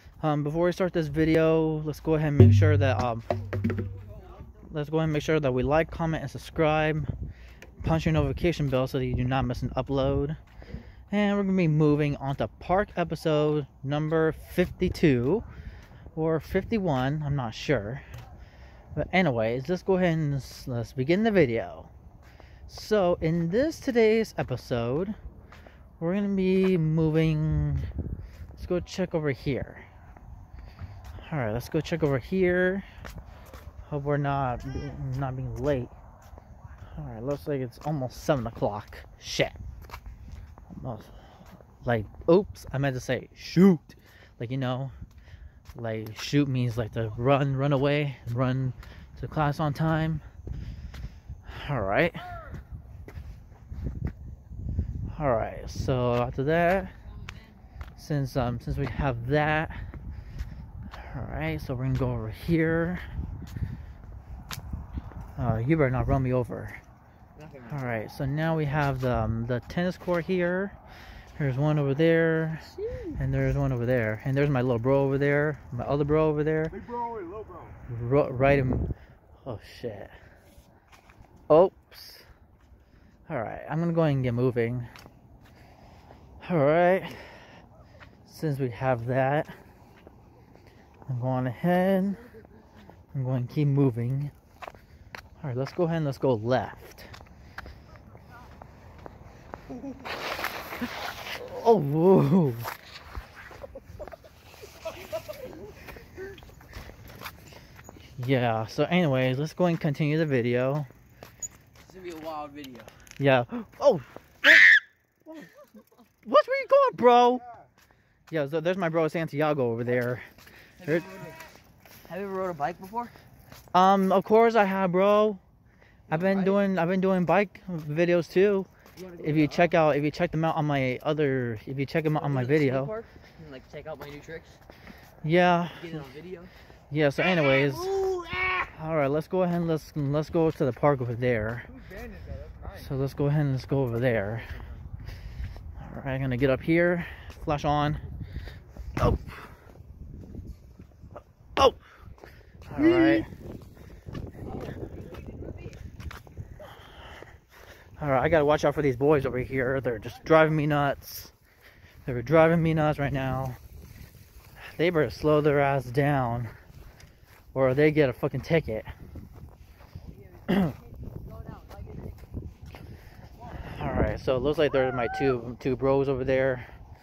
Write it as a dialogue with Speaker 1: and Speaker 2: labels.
Speaker 1: Um, before we start this video, let's go ahead and make sure that um, let's go ahead and make sure that we like, comment, and subscribe. Punch your notification bell so that you do not miss an upload. And we're gonna be moving on to park episode number 52 or 51, I'm not sure. But anyways, let's go ahead and let's, begin the video. So in this today's episode, we're gonna be moving go check over here. All right let's go check over here. Hope we're not not being late. All right looks like it's almost seven o'clock. Shit. Almost like oops i meant to say shoot. Like you know like shoot means like to run run away run to class on time. All right all right so after that since um since we have that. All right so we're gonna go over here. Uh you better not run me over. All right so now we have the um, the tennis court here. There's one over there and there's one over there. And there's my little bro over there my other bro over there.
Speaker 2: Big bro or little bro?
Speaker 1: Right in oh shit. Oops. All right i'm gonna go ahead and get moving. All right since we have that i'm going ahead. I'm going to keep moving. All right let's go ahead and let's go left. Oh whoa. yeah so anyways let's go and continue the video.
Speaker 3: It's gonna be a wild video.
Speaker 1: yeah. Oh. What's where you going bro yeah so there's my bro santiago over there.
Speaker 3: Have you, ever rode a, have you ever rode a bike before?
Speaker 1: um of course i have bro. I've been doing i've been doing bike videos too. If you check out if you check them out on my other if you check them out on my video.
Speaker 3: And, like check out my new tricks.
Speaker 1: yeah.
Speaker 3: Get it on video.
Speaker 1: yeah so anyways. All right let's go ahead and let's let's go to the park over there. So let's go ahead and let's go over there. All right i'm gonna get up here flash on oh oh all right. All right i gotta watch out for these boys over here. They're just driving me nuts. They're driving me nuts right now. They better slow their ass down or they get a fucking ticket. All right, so it looks like they're my two two bros over there.